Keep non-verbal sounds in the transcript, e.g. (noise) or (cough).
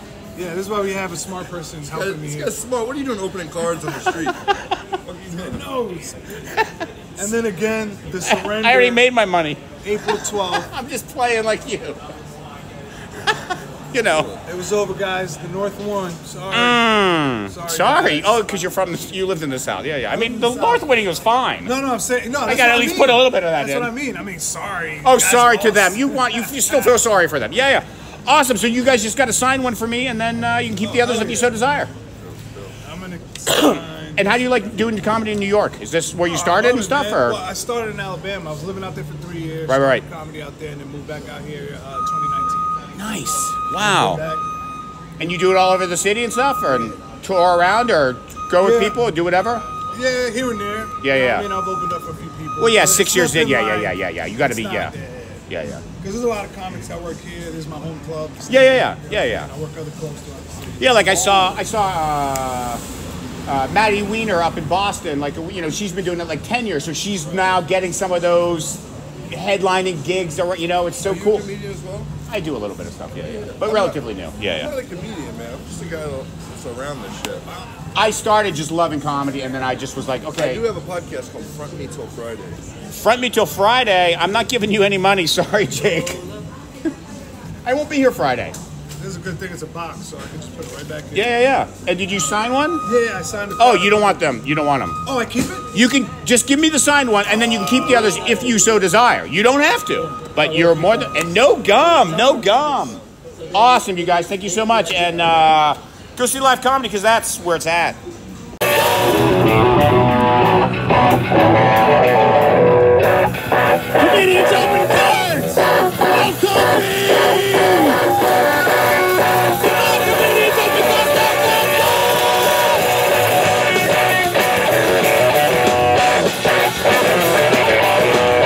Yeah, this is why we have a smart person helping me. This guy's smart. What are you doing opening cards on the street? (laughs) what are you doing? knows. And then again, the (laughs) surrender. I already made my money. April 12th. (laughs) I'm just playing like you. (laughs) you know. It was over, guys. The North won. Sorry. Mm, Sorry, sorry. Oh, because you're from the, you lived in the south. Yeah, yeah. I mean, the South. north winning was fine. No, no, I'm saying no. that's gotta at least mean. put a little bit of that That's in. what I mean. I mean, sorry. Oh, sorry to them. You want you, you still feel sorry for them. Yeah, yeah. Awesome. So you guys just got to sign one for me, and then uh, you can keep the others if you so desire. I'm gonna. (clears throat) And how do you like doing comedy in New York? Is this where you started love and stuff, man. or Well, I started in Alabama. I was living out there for three years. Right, right. Comedy out there, and then moved back out here uh, 2019. nice? Wow. And you do it all over the city and stuff, or and tour around, or go with Yeah. people, or do whatever. Yeah, here and there. Yeah, You know yeah. I mean, I've opened up for a few people. Well, yeah, six years in. Yeah, yeah, yeah, yeah, yeah. You got to be. Yeah, yeah, yeah. Because there's a lot of comics that work here. There's my home club. Yeah, yeah, yeah, yeah, yeah. I work other clubs throughout the city. Yeah, like I saw, I saw uh, uh, Maddie Wiener up in Boston. Like you know, she's been doing it like ten years, so she's now getting some of those headlining gigs. Or you know, it's so cool. a comedian as well? I do a little bit of stuff, yeah, yeah, but relatively new. Yeah, I'm yeah. not a comedian, man. I'm just a guy that's around this shit. I started just loving comedy, and then I just was like, okay. I do have a podcast called Front Me Till Friday. front me till Friday. I'm not giving you any money. (laughs) Sorry, Jake. I won't be here Friday. This is a good thing. It's a box, so I can just put it right back in. Yeah, yeah, yeah. And did you sign one? Yeah, yeah, I signed it. Oh, you don't want them. You don't want them. Oh, I keep it. You can just give me the signed one, and then you can keep the others if you so desire. You don't have to, but you're more than and no gum, no gum. Awesome, you guys. Thank you so much, and uh, go see live comedy because that's where it's at.